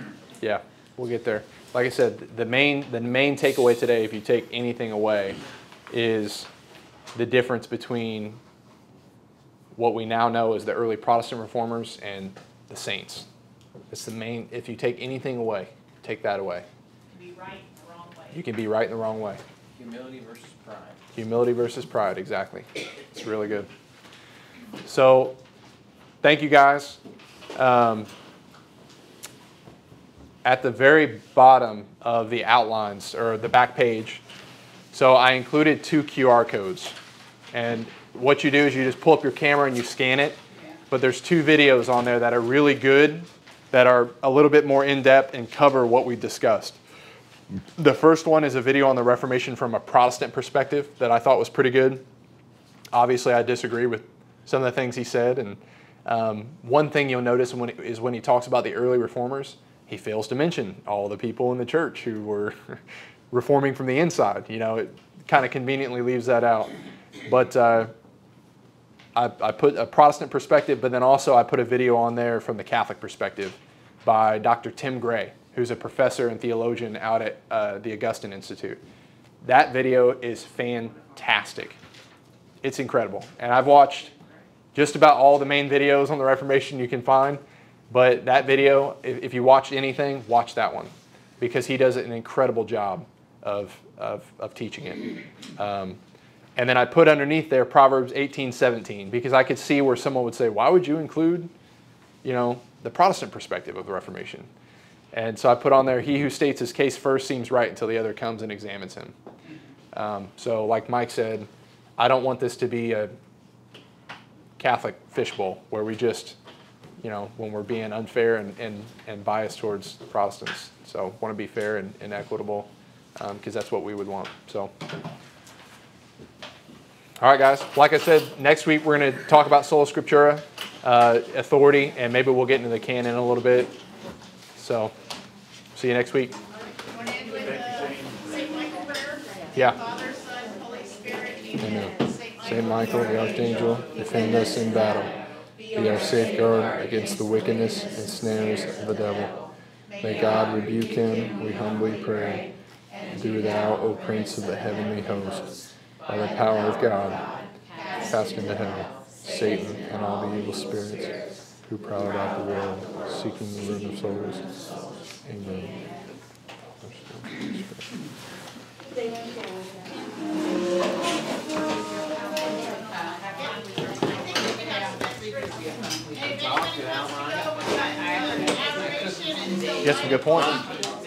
Yeah, we'll get there. Like I said, the main the main takeaway today, if you take anything away, is the difference between what we now know as the early Protestant reformers and the saints. It's the main. If you take anything away, take that away. You can Be right in the wrong way. You can be right in the wrong way. Humility versus pride. Humility versus pride, exactly. It's really good. So, thank you guys. Um, at the very bottom of the outlines or the back page, so I included two QR codes. And what you do is you just pull up your camera and you scan it. But there's two videos on there that are really good, that are a little bit more in depth and cover what we discussed. The first one is a video on the Reformation from a Protestant perspective that I thought was pretty good. Obviously, I disagree with some of the things he said. And um, one thing you'll notice when, is when he talks about the early reformers, he fails to mention all the people in the church who were reforming from the inside. You know, it kind of conveniently leaves that out. But uh, I, I put a Protestant perspective, but then also I put a video on there from the Catholic perspective by Dr. Tim Gray, who's a professor and theologian out at uh, the Augustine Institute. That video is fantastic. It's incredible. And I've watched just about all the main videos on the Reformation you can find. But that video, if, if you watched anything, watch that one because he does an incredible job of, of, of teaching it. Um, and then I put underneath there Proverbs 18, 17 because I could see where someone would say, why would you include, you know, the Protestant perspective of the Reformation? And so I put on there, he who states his case first seems right until the other comes and examines him. Um, so like Mike said, I don't want this to be a Catholic fishbowl where we just, you know, when we're being unfair and, and, and biased towards Protestants. So want to be fair and, and equitable because that's what we would want. So. All right, guys. Like I said, next week we're going to talk about sola scriptura, uh, authority, and maybe we'll get into the canon a little bit. So, see you next week. Yeah. Amen. Saint Michael. The archangel, defend us in battle. Be our safeguard against the wickedness and snares of the devil. May God rebuke him, we humbly pray. Do thou, O Prince of the heavenly host, by the power of God, cast into hell Satan and all the evil spirits who prowl about the world, seeking the ruin of souls. Amen. They won't go with that. That's a good point.